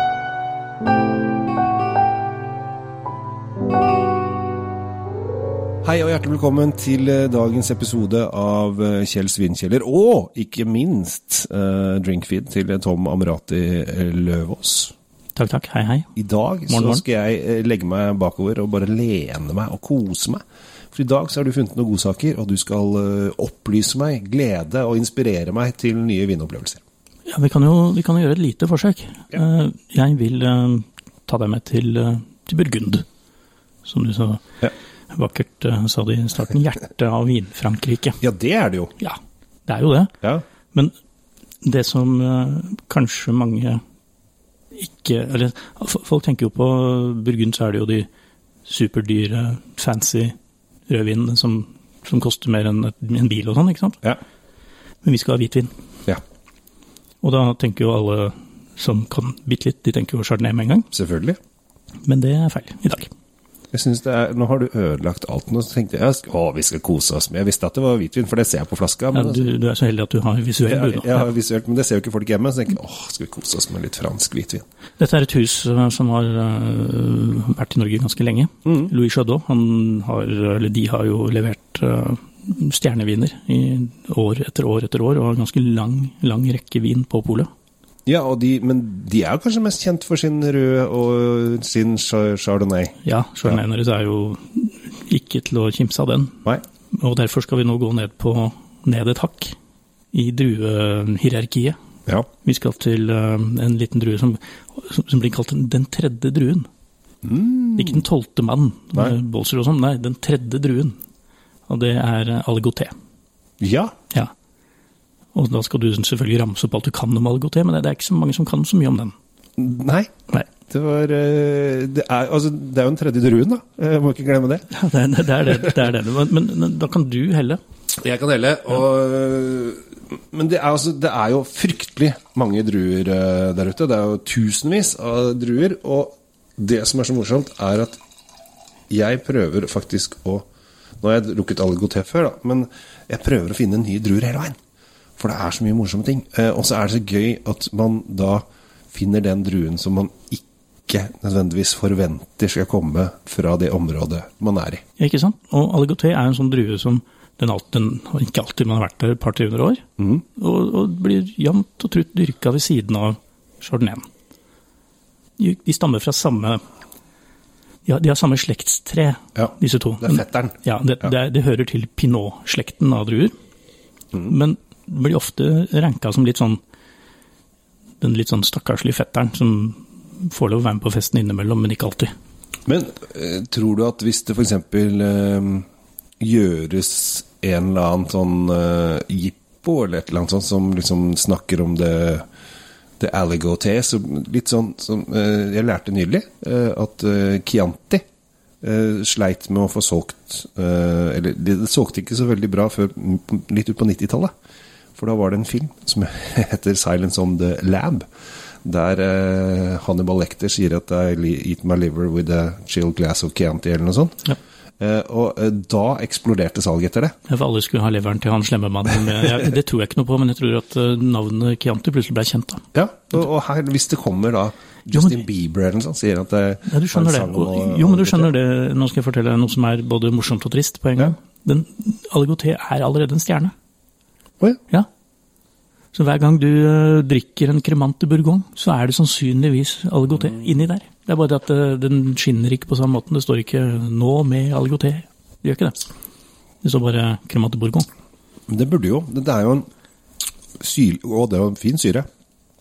Hei og hjertelig velkommen til eh, dagens episode av eh, Kjell Svinkjeller, og ikke minst eh, drinkfeed til eh, Tom Amrati eh, Løvaas. Takk, takk. Hei, hei. I dag så Morgen, morgen. skal jeg eh, legge meg bakover og bare lene meg og kose meg. For i dag så har du funnet noen godsaker, og du skal eh, opplyse meg, glede og inspirere meg til nye vinopplevelser. Ja, vi kan jo, vi kan jo gjøre et lite forsøk. Eh, Jeg vil eh, ta deg med til, eh, til Burgund, som du så Ja. vakkert eh, sa det i starten. Hjertet av Vin-Frankrike. Ja, det er det jo. Ja, det er jo det. Ja. Men det som eh, kanskje mange ikke Eller f- folk tenker jo på Burgund, så er det jo de superdyre, fancy rødvinene som, som koster mer enn et- en bil og sånn, ikke sant? Ja. Men vi skal ha hvitvin. ja. Og da tenker jo alle som kan bitte litt, de tenker jo Chardonnay med en gang. Selvfølgelig. Men det er feil i dag. Jeg synes det er, Nå har du ødelagt alt nå, så tenkte jeg "Sk- å, vi skal kose oss med Jeg visste at det var hvitvin, for det ser jeg på flaska. Ja, Men, altså, du, du er så heldig at du har visuell ja, bue. nå. ja, visuelt, men det ser jo ikke folk hjemme. Så tenker jeg åh, skal vi kose oss med litt fransk hvitvin? Dette er et hus eh, som har eh, vært i Norge ganske lenge. Louis Chaudot, han har, eller de har jo levert eh, stjerneviner i år etter år etter år, og har ganske lang, lang rekke vin på polet. Ja, og de, Men de er jo kanskje mest kjent for sin røde og sin cha- chardonnay. Ja, Chardonnay deres er jo ikke til å kimse av den. Nei? Og derfor skal vi nå gå ned, på, ned et hakk i druehierarkiet. Ja. Vi skal til eh, en liten drue som, som som blir kalt den tredje druen. Ikke den tolvte mann, Nei. med Bolser og sånn, nei, den tredje druen. Og det er eh, aligoté. ja. Ja. Og da skal du selvfølgelig ramse opp alt du kan om aligoté, men det det er ikke så mange som kan så mye om den. Nei. Nei, Det var eh, Det er, altså, det er jo en tredje druen, da. Jeg må ikke glemme det. Ja, det, det, det er det. det, er det. Men, men, men da kan du helle. Jeg kan helle. Og, men det er, altså, det er jo fryktelig mange druer eh, der ute. Det er jo tusenvis av druer. Og det som er så morsomt, er at jeg prøver faktisk å Nå har jeg drukket Aligoté før, da, men jeg prøver å finne nye druer hele veien. For det er så mye morsomme ting. Eh, og så er det så gøy at man da finner den druen som man ikke nødvendigvis forventer skal komme fra det området man er i. Ja, ikke sant? Og aligoté er en sånn drue som den, alt, den har ikke alltid man har vært der et par 300 år, Mm. og, og blir jevnt og trutt dyrka ved siden av chardonnayen. De, de stammer fra samme de har, de har samme slektstre, Ja, disse to. det er fetteren. Ja, det, Ja. Det, er- det hører til pinot-slekten av druer. Mm. Men blir ofte ranka som litt sånn den litt sånn stakkarslige fetteren som får lov å være med på festen innimellom, men ikke alltid. Men eh, tror du at hvis det f.eks. Eh, gjøres en eller annen sånn eh, jippo eller et eller annet sånt som liksom snakker om det det Aligoté, så litt sånn som eh, jeg lærte nylig, eh, at eh, Chianti eh, sleit med å få solgt eh, Eller det det solgte ikke så veldig bra før m- litt ut på 90-tallet. For da var det en film som heter 'Silence on the Lab', der eh, Hannibal Lecter sier at 'I li- eat my liver with a chilled glass of Chianti', eller noe sånt. Ja. Eh, og eh, da eksploderte salget etter det. Ja, For alle skulle ha leveren til han slemme mannen. Men Jeg, det tror jeg ikke noe på, men jeg tror at eh, navnet Chianti plutselig ble kjent. da. Ja, og, og her, hvis det kommer da Jo, men- Justin Bieber eller noe sånt, sier at eh, det Ja, du skjønner det. Og- Jo, men du skjønner det. Nå skal jeg fortelle deg noe som er både morsomt og trist på en gang. Den Aligoté er allerede en stjerne. Å ja. Ja. Så hver gang du eh, drikker en kremant i Bourgogne, så er det sannsynligvis Aligoté inni der. Det er bare det at eh, den skinner ikke på samme måten. Det står ikke 'nå med Aligoté'. Det gjør ikke det. Det står bare 'kremant i Bourgogne'. Men det burde jo. Det er jo en syl... Å, det er jo en fin syre.